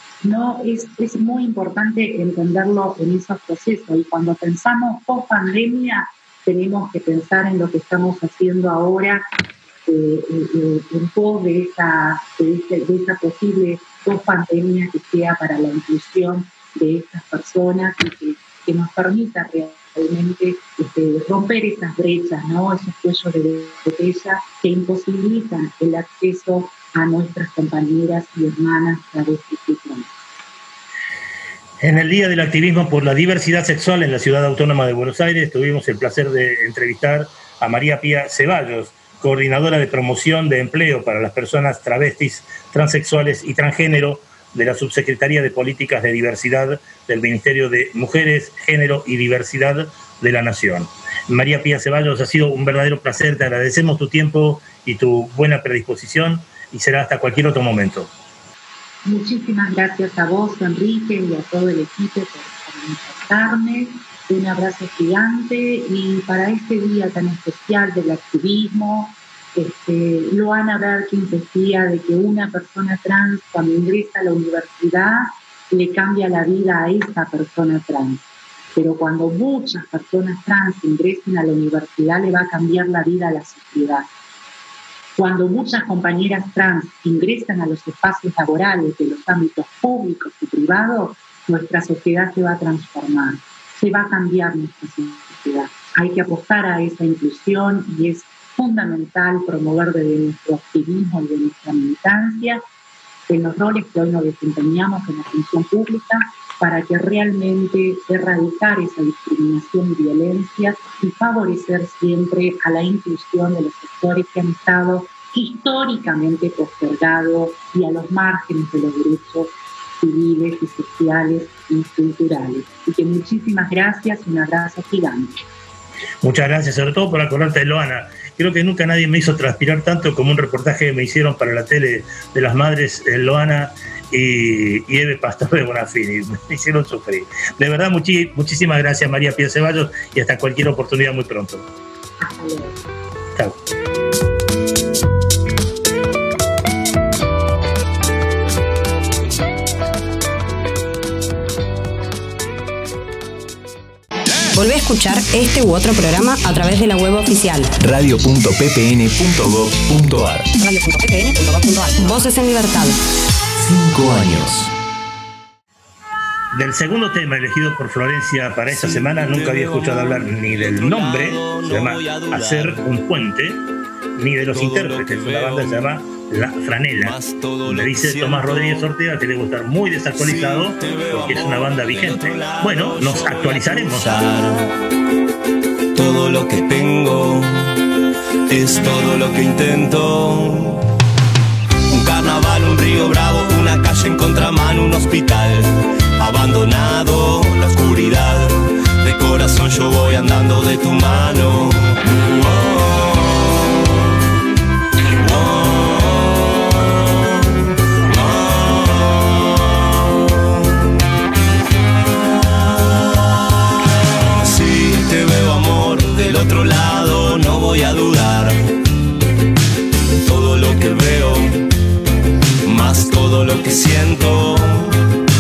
no, es, es muy importante entenderlo en esos procesos y cuando pensamos post pandemia tenemos que pensar en lo que estamos haciendo ahora eh, eh, eh, en pos de esa, de, de esa posible post pandemia que sea para la inclusión de estas personas y que, nos permita realmente este, romper esas brechas, ¿no? esos cuellos de botella que imposibilitan el acceso a nuestras compañeras y hermanas travestis y En el Día del Activismo por la Diversidad Sexual en la Ciudad Autónoma de Buenos Aires tuvimos el placer de entrevistar a María Pía Ceballos, coordinadora de promoción de empleo para las personas travestis, transexuales y transgénero de la Subsecretaría de Políticas de Diversidad del Ministerio de Mujeres, Género y Diversidad de la Nación. María Pía Ceballos, ha sido un verdadero placer, te agradecemos tu tiempo y tu buena predisposición y será hasta cualquier otro momento. Muchísimas gracias a vos, Enrique, y a todo el equipo por invitarme. Un abrazo gigante y para este día tan especial del activismo, este, Loana Berkins decía de que una persona trans cuando ingresa a la universidad le cambia la vida a esa persona trans. Pero cuando muchas personas trans ingresen a la universidad le va a cambiar la vida a la sociedad. Cuando muchas compañeras trans ingresan a los espacios laborales de los ámbitos públicos y privados, nuestra sociedad se va a transformar, se va a cambiar nuestra sociedad. Hay que apostar a esa inclusión y es fundamental promover desde nuestro activismo y de nuestra militancia en los roles que hoy nos desempeñamos en la función pública para que realmente erradicar esa discriminación y violencia y favorecer siempre a la inclusión de los sectores que han estado históricamente postergados y a los márgenes de los derechos civiles y sociales y culturales. Y que muchísimas gracias, un abrazo gigante. Muchas gracias, sobre todo por acordarte de Loana. Creo que nunca nadie me hizo transpirar tanto como un reportaje que me hicieron para la tele de las madres eh, Loana y, y Eve Pastor de Bonafini. Me hicieron sufrir. De verdad, muchísimas gracias María Pía Ceballos y hasta cualquier oportunidad muy pronto. Hasta luego. Chao. Volvé a escuchar este u otro programa a través de la web oficial radio.ppn.gov.ar radio.ppn.gov.ar. Voces en libertad. Cinco años. Del segundo tema elegido por Florencia para esta semana, nunca había escuchado hablar ni del nombre, se llama Hacer un puente, ni de los intérpretes. La banda se llama La Franela. Me dice Tomás Rodríguez Ortega que debe estar muy desactualizado porque es una banda vigente. Bueno, nos actualizaremos. Todo lo que tengo es todo lo que intento. Un carnaval, un río bravo, una calle en contramano, un hospital abandonado, la oscuridad. De corazón yo voy andando de tu mano. Voy a dudar. Todo lo que veo, más todo lo que siento.